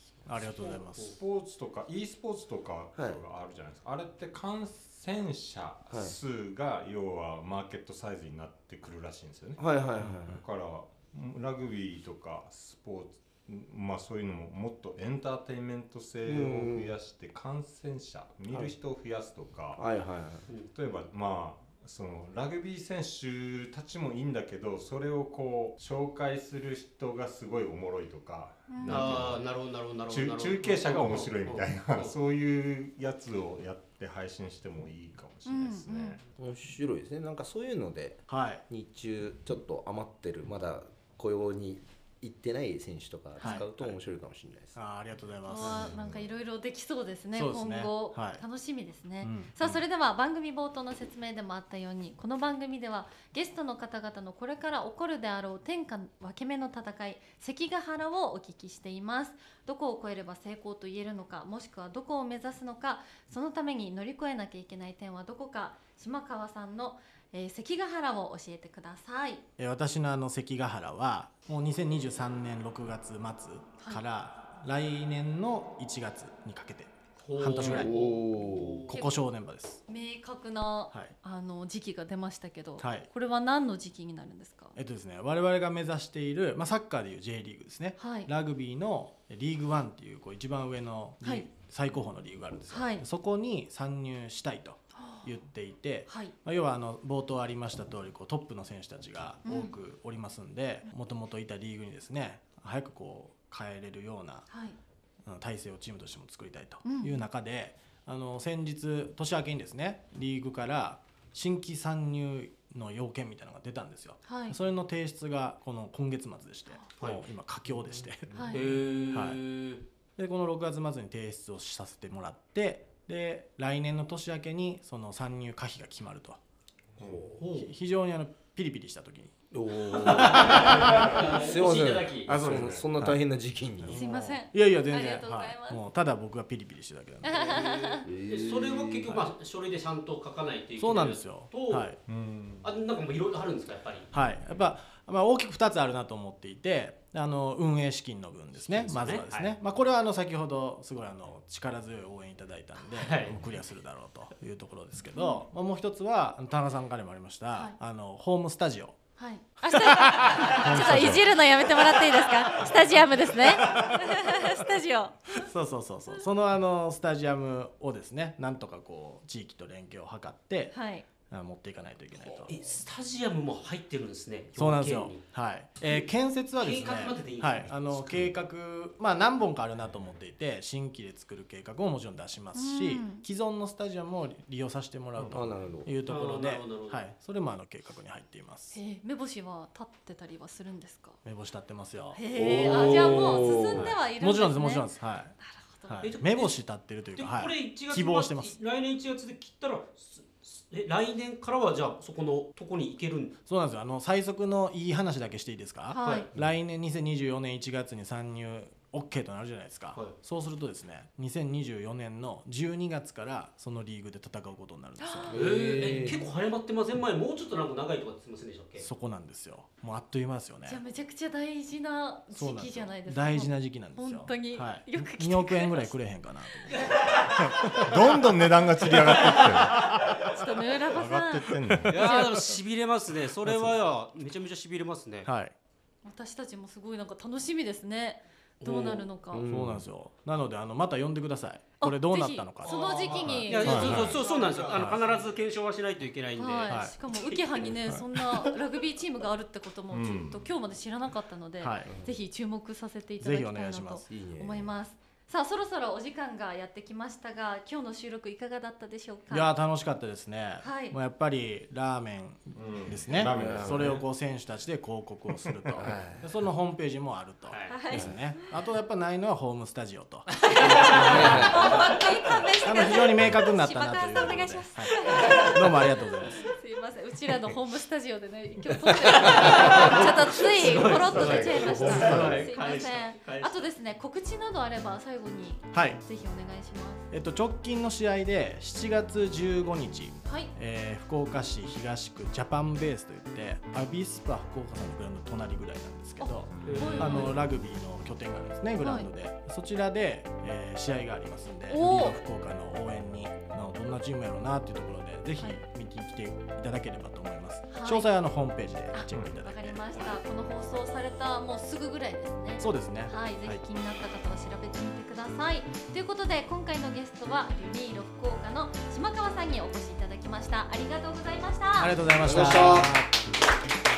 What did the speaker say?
ありがとうございまスす。ポーツとか e スポーツとかがあるじゃないですか、あれって感染者数が要はマーケットサイズになってくるらしいんですよね、はいはいはい、だからラグビーとかスポーツまあそういうのももっとエンターテインメント性を増やして感染者見る人を増やすとか、はいはいはい例えばまあそのラグビー選手たちもいいんだけどそれをこう紹介する人がすごいおもろいとか、なんていうのああなるほどなるほどなるほど中中継者が面白いみたいな、うんうんうんそういうやつをやっって配信してもいいかもしれないですね。うんうん面白いですねなんかそういうのではい日中ちょっと余ってるまだ雇用に行ってない選手とか使うと面白いかもしれないです、あーありがとうございここまはなんかいろいろできそうですねそうですね今後、はい楽しみですね、うんさあうんそれでは番組冒頭の説明でもあったようにこの番組ではゲストの方々のこれから起こるであろう天下分け目の戦い関ヶ原をお聞きしていますどこを越えれば成功と言えるのかもしくはどこを目指すのかそのために乗り越えなきゃいけない点はどこか島川さんの、えー関ヶ原を教えてくださいす。えー私のあの関ヶ原はもう2023年6月末から来年の1月にかけて半年ぐらいおーおここ正念場です。明確な、はい。あの時期が出ましたけど、はいこれは何の時期になるんですかえっとですね我々が目指しているまあサッカーでいう J リーグですね。はいラグビーのリーグワンっていうこう一番上のリーグ、はい最高峰のリーグがあるんですよ、はいそこに参入したいと言っていて、はいまあ、要はあの冒頭ありました通りこうトップの選手たちが多くおりますんでもともといたリーグにですね早くこう変えれるようなはいうん体制をチームとしても作りたいとうんいう中で、あの先日年明けにですねリーグから新規参入の要件みたいなのが出たんですよ。はいそれの提出がこの今月末でして、はいもう今佳境でしてはいへーでこの6月末に提出をさせてもらってで来年の年明けにその参入可否が決まるとほうひ非常にあのピリピリした時におお越しいただすいませきんあそうですそんな大変な時期に、すいませんいやいや全然ありがとうございますはもうただ僕がピリピリしてるだけなんででそれは結局まあ書類でちゃんと書かないといけないそうなんですよと、はい、うんあなんかもういろいろあるんですかやっぱりはい、やっぱ、まあ、大きく2つあるなと思っていてあの運営資金の分ですね資金まですずねはですね、はいまあ、これはあの先ほどすごいあの力強い応援いただいたんで、はいもうクリアするだろうというところですけど、まあ、もう一つはあの田中さんからもありました、はいあのホームスタジオ はい。あ、スタ ジオ。ちょっといじるのやめてもらっていいですか。スタジアムですね。 スタジオ。そうそうそうそうそのあのスタジアムをですねなんとかこう地域と連携を図って、はい。あ持っていかないといけないと。えスタジアムも入ってるんですねそうなんです要よ件に。はい。えー建設はですね、計画まででいいんですねはい、あの計画まあ何本かあるなと思っていて、新規で作る計画ももちろん出しますし、うん既存のスタジアムを利用させてもらうあとなるほどいうところで、なるほどなるほどはい、それもあの計画に入っています。え目星は立ってたりはするんですか。目星立ってますよ。へえ。おーあ、じゃあもう進んではいるんですね。もちろんです、もちろんです。はなるほい。ど。はえいちょ、目星立ってるというでか、こはれい。 1月希望してます末来年1月で切ったらすすえ来年からはじゃあそこのとこに行けるんそうなんですよ。あの最速のいい話だけしていいですか？ははいい。来年2024年1月に参入 OK となるじゃないですか、はいそうするとですね2024年の12月からそのリーグで戦うことになるんですよえへーえ結構早まってません前もうちょっとなんか長いとかってすみませんでしたっけそこなんですよもうあっという間ですよねじゃあめちゃくちゃ大事な時期じゃないですか。大事。な時期なんですよ本当にはい、よく来てくれました2億円ぐらいくれへんかなとどんどん値段がつり上がちょっとヌーラってバってる。上がさってん。ってんの。いやーでもしびれますねそれはめちゃめちゃしびれますね思って、はい私たちもすごいなんか楽しみですね。どうなるのか。うんそうなんですよなのであのまた呼んでくださいこれどうなったのかあぜひその時期に。いや、はいそうそうそうそうなんですよ、はあの必ず検証はしないといけないんで、は、はいいしかもウキハにね、そんなラグビーチームがあるってこともちょっと今日まで知らなかったので、はいぜひ注目させていただぜきひたおいな願いしとますいいね思います。さあそろそろお時間がやってきましたが今日の収録いかがだったでしょうかいやー楽しかったですね、はいもうやっぱりラーメンですね,、うんラーメンですねそれをこう選手たちで広告をすると、でそのホームページもあると、はいですね、あとやっぱないのはホームスタジオとあいい勘弁してあくのだ非さ常いに明確になったな という柴川さんお願いしますはいどうもありがとうございますすいませんうちらのホームスタジオで ね今日撮ってるちょっとついポロッと出ちゃいましたはいすいま返しせんあとですね告知などあれば最後にはい、ぜひお願いしまえっと、直近の試合で7月15日すはいえー福岡市東区ジャパンベースといってアビスパ福岡さんのグラウンドの隣ぐらいなんですけどああのラグビーの拠点があるんですねグラウンドで、そちらで、えー試合がありますんでおーラグビーの福岡の応援にあのどんなチームやろうなっていうところでぜひはい見に来ていただければと思います、はい詳細はあのホームページでチェックいたわだかいてりました。この放送されたもうすぐぐらいですね。そうですねはい、ぜひ気になった方は調べてみてください。ということで今回のゲストはリュニーロ福岡の島川さんにお越しいただきました。ありがとうございました。ありがとうございましありがとうございたました